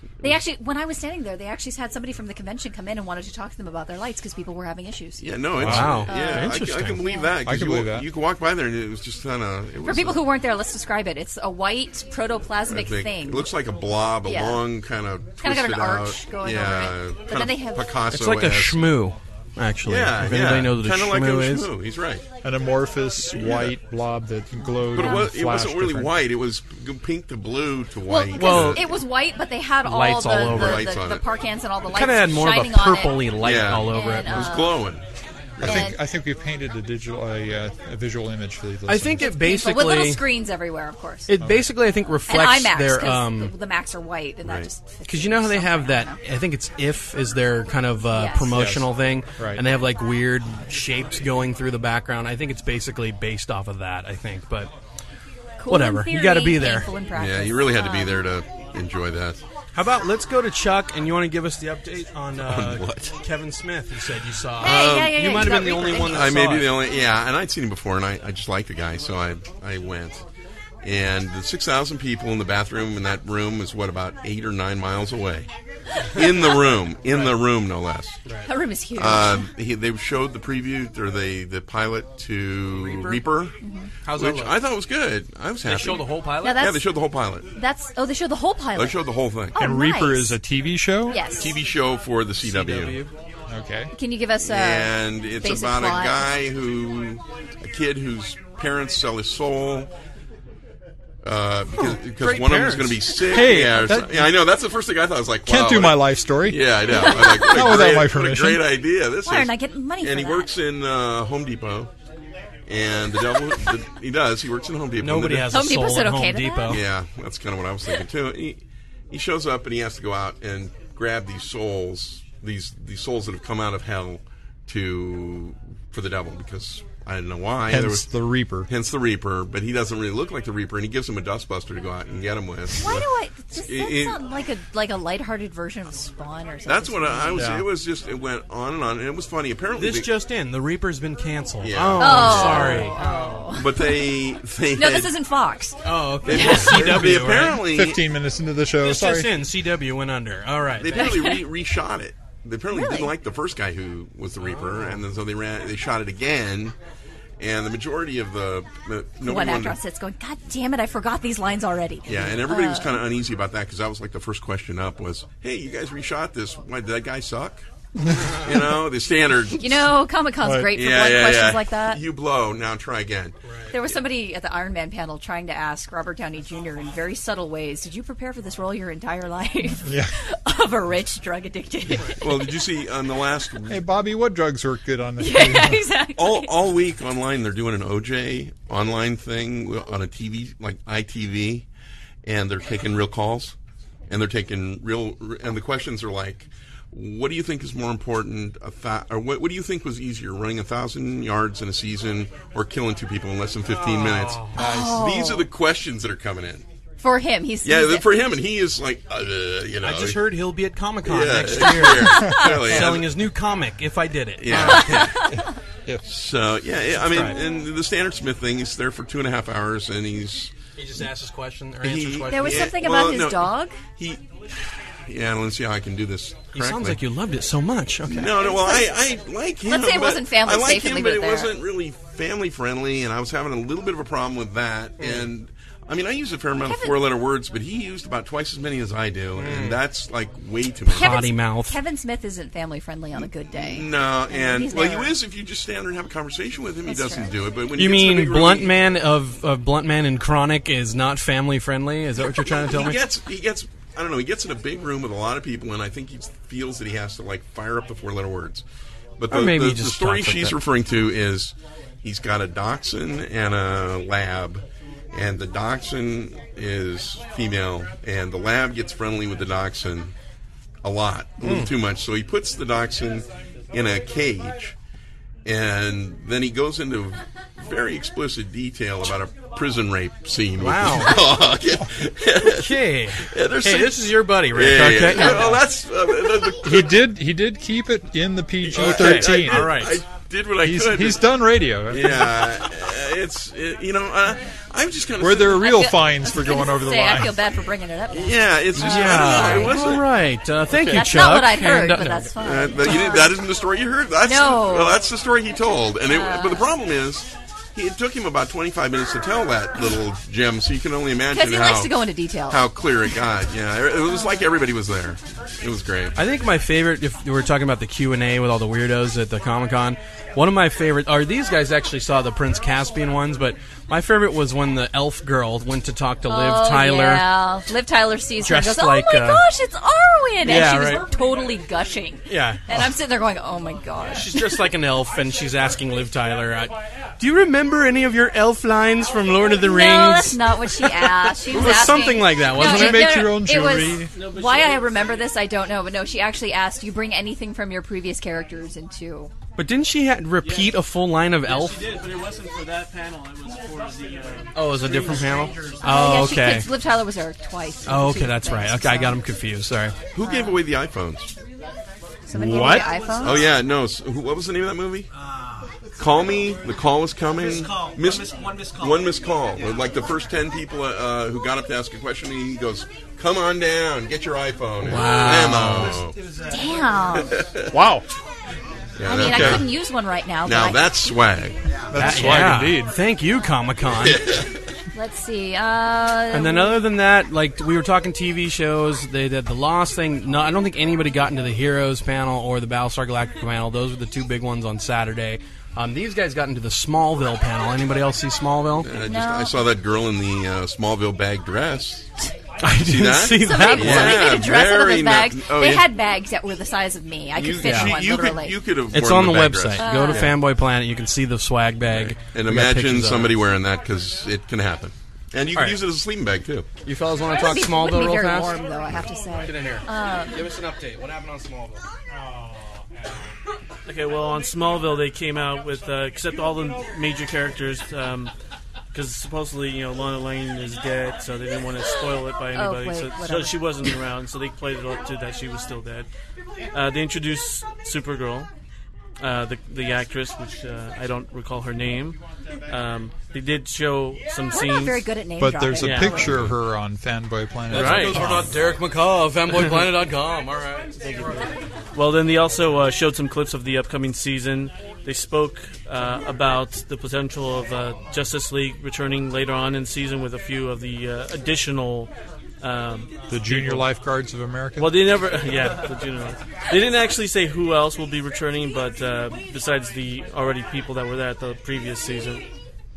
they actually, when I was standing there, they actually had somebody from the convention come in and wanted to talk to them about their lights because people were having issues. Yeah, no, it's, Wow. yeah, I, can- I Interesting. can believe that. 'cause I can you, believe that. You can walk by there and it was just kind of For people who weren't there, let's describe it. It's a white protoplasmic thing. It looks like a blob, a Yeah. long kind of Kinda got an twisted arch out- going yeah, over it. But kind then of they have- Picasso. it's like a shmoo. Actually, Yeah, if yeah. anybody knows what a kind of like a shmoo is, shmoo. He's right, An amorphous white blob that glowed. but it, and was, it wasn't flashed really different. white. It was pink to blue to well, white. because Well- it was white, but they had all Lights the, all over. the, Lights the, on the it. parkans and all the lights kind of had more of a shining on it. purpley light Yeah. all over And, it. it was uh, glowing. I think And- I think we painted a digital a, uh, a visual image for the. I think it But with little basically screens everywhere, of course. it basically I think and reflects IMAX, their because um the, the Macs are white, and that Right. just fits Because you know how they have something, I that? don't know. I think it's if is their kind of uh, Yes. promotional Yes. thing, Right. and they have like weird shapes going through the background. I think it's basically based off of that. I think, but Cool Whatever. in You gotta theory, be there. painful in practice. Um, Yeah, you really had to be there to enjoy that. how about let's go to Chuck, and you want to give us the update on, uh, On what? Kevin Smith? You said you saw. Um, Hey, yeah, yeah, yeah, you might have got been the only rebranded. one that I may saw be it. the only. Yeah, and I'd seen him before, and I, I just liked the guy, so I I went. And the six thousand people in the bathroom in that room is what about eight or nine miles away, in the room, in the room, no less. That room is huge. Uh, he, they showed the preview or the the pilot to Reaper, Mm-hmm. How's that which look? I thought was good. I was happy. They showed the whole pilot. now that's, yeah, they showed the whole pilot. that's oh, they showed the whole They pilot. showed the whole thing. Oh, And Reaper nice. is a TV show. yes. TV show for the CW. Okay. Can you give us a and it's basic about plot? a guy who, a kid whose parents sell his soul. Uh, because because great one of them is parents. going to be sick. Hey, yeah, or that- something. yeah, I know. That's the first thing I thought. I was like, Can't wow, do what my a- life story. Yeah, I know. I was like, what a Not without great- my what a permission. great idea. This Why aren't is- I getting money And for he that? works in uh, Home Depot. And the devil, the, he does. He works in Home Depot. And the Nobody de- has Home a Depot soul said at okay Home to that? Depot. yeah, that's kind of what I was thinking too. He, he shows up and he has to go out and grab these souls, these these souls that have come out of hell to for the devil because I don't know why. Hence There was- the Reaper. hence the Reaper, but he doesn't really look like the Reaper, and he gives him a dustbuster to go out and get him with. Why do I? Does that It- it- sound like a like a lighthearted version of Spawn or something? That's what I, I was. Yeah. It was just it went on and on, and it was funny. Apparently, This they- just in: the Reaper's been canceled. Yeah. Oh, Oh. I'm sorry. but they they No, had- this isn't Fox. Oh, okay. They, CW. they right? apparently Fifteen minutes into the show. This Sorry. just in: CW went under. All right. they apparently re- reshot it. They apparently Really? didn't like the first guy who was the Reaper, and then so they ran they shot it again. And the majority of the, the nobody One wanted- actor on sets going, God damn it, I forgot these lines already. Uh, yeah, and everybody was kind of uneasy about that because that was like the first question up was, "Hey, you guys reshot this? Why did that guy suck?" you know, the standard. You know, Comic Con's great for blunt questions like that. You blow. Now try again. There was somebody at the Iron Man panel trying to ask Robert Downey Jr. in very subtle ways, "Did you prepare for this role your entire life?" Yeah. of a rich drug addicted. Well, did you see on the last Hey, Bobby, what drugs work good on this? yeah, exactly. all all week online? They're doing an OJ online thing on a TV like ITV, and they're taking real calls, and they're taking real, and the questions are like. What do you think is more important? A thou- or what, what do you think was easier, running a thousand yards in a season or killing two people in less than Oh. fifteen minutes? These are the questions that are coming in. For him, he's Yeah, he's- for him, and he is like, uh, you know, I just heard he'll be at Comic Con Yeah, next yeah, year, clearly. selling his new comic. If I did it, Yeah. Yeah. So yeah, yeah, I mean, Right. and the Standard Smith thing. He's there for two and a half hours, and he's he just asks his question or he- answers questions. There was yeah, something well, about his no, dog. He, yeah, let's see how I can do this. He sounds correctly. like you loved it so much. Okay. No, no. Well, I, I like him. Let's say it but- wasn't family I like safe and him, leave but it it there. wasn't really family friendly, and I was having a little bit of a problem with that. And I mean, I use a fair amount of Kevin- four letter words, but he used about twice as many as I do, and that's like way too much. Kevin- Mm. Potty mouth. Kevin Smith isn't family friendly on a good day. No, and he's well, never- you is if you just stand there and have a conversation with him. He That's doesn't true. do it. But when You he gets to the mean big Blunt room, Man of, of Blunt Man and Chronic is not family friendly? Is that what you're trying to tell He me? gets he gets I don't know. He gets in a big room with a lot of people, and I think he feels that he has to like fire up the four letter words. But the, Or maybe the, he the just story talks like she's that. referring to is he's got a dachshund and a lab, and the dachshund is female, and the lab gets friendly with the dachshund a lot, a Hmm. little too much. So he puts the dachshund in a cage, and then he goes into very explicit detail about a prison rape scene. Wow. With his dog. Okay. Yeah, there's hey, some- this is your buddy, Yeah, Rick. yeah, okay. yeah. Well, that's uh, the, the, He did. He did keep it in the PG thirteen. I- I- All right. I did what I He's could. he's done radio. Yeah, uh, it's it, you know uh, I'm just kind of Where there are real I feel- fines for going over the Say, I line. feel bad for bringing it up. now. Yeah, it's just I don't know. It wasn't. All right. Uh, thank you, That's Chuck. not what I heard, And, uh, but that's fine. Uh, that, you didn't- that isn't the story you heard. That's No. well, that's the story he told. And it, but the problem is, he, it took him about 25 minutes to tell that little gem. So you can only imagine Because he how likes to go into detail. how clear it got. Yeah, it, it was like everybody was there. It was great. I think my favorite, if we're talking about the Q and A with all the weirdos at the Comic Con, one of my favorite are these guys. Actually, saw the Prince Caspian ones, but my favorite was when the elf girl went to talk to Liv Oh, Tyler. Yeah. Liv Tyler sees her and Just goes, like, "Oh my uh, gosh, it's Arwen!" Yeah, and she was right. totally gushing. Yeah. And I'm sitting there going, "Oh my gosh." She's dressed like an elf, and she's asking Liv Tyler, uh, "Do you remember any of your elf lines from Lord of the Rings?" No, that's not what she asked. She was, was asking- something like that, wasn't no, it? it- Did you make no, your own it was- jewelry? why I remember this, I don't know, but no, she actually asked, "Do you bring anything from your previous characters into?" But didn't she ha- repeat a full line of elf? She did, but it wasn't for that panel. It was for the. Uh, Oh, it was a different panel. yeah, Oh, she- okay. 'cause Liv Tyler was there twice. Oh, She- okay, that's right. Okay, I got him confused. Sorry. Who gave away the iPhones? Somebody gave me What? the iPhone. Oh yeah, no. s who, what was the name of that movie? call me. The call is coming. Missed call. One miss- one missed call. One missed call. Like the first ten people uh, who got up to ask a question, he goes, "Come on down, get your iPhone." Wow. uh, Damn. Wow, Yeah, I mean, I okay. couldn't use one right now. Now but I- that's swag. that's That- swag yeah. indeed. Thank you, Comic Con. let's see. Uh, and then other than that, like we were talking TV shows. They did the Lost thing. No, I don't think anybody got into the Heroes panel or the Battlestar Galactica panel. Those were the two big ones on Saturday. Um, these guys got into the Smallville panel. Anybody else see Smallville? I, just, No. I saw that girl in the uh, Smallville bag dress. I didn't that? see that Somebody, one. Yeah, somebody made a dress out of very his bag. nice. Oh, they yeah. had bags that were the size of me. I could fit in she- one, you literally. Oh, could you could have. It's worn on the, bag website. dress. Go to Fanboy Planet. You can see the swag bag. and We got imagine pictures of somebody it. wearing that because it can happen. And you can All right. use it as a sleeping bag too. You fellas want to It talk would be, wouldn't Smallville be real very fast? warm, though, I have to say. Um, in here. Give us an update. What happened on Smallville? Okay, well, on Smallville, they came out with uh, except all the major characters, because supposedly you know Lana Lane is dead, so they didn't want to spoil it by Oh, anybody. wait, so, so whatever. she wasn't around, so they played it up to that she was still dead. Uh, they introduced Supergirl, uh, the the actress, which uh, I don't recall her name. Um, they did show some We're scenes. not very good at name But dropping. there's a Yeah. picture of her on Fanboy Planet. Right. We're not Derek McCaw of fanboyplanet.com. All right. Well, then they also uh, showed some clips of the upcoming season. They spoke uh, about the potential of uh, Justice League returning later on in the season with a few of the uh, additional Um, The Junior Lifeguards of America. well, they never. Yeah, the junior ones. They didn't actually say who else will be returning, but uh, besides the already people that were there at the previous season.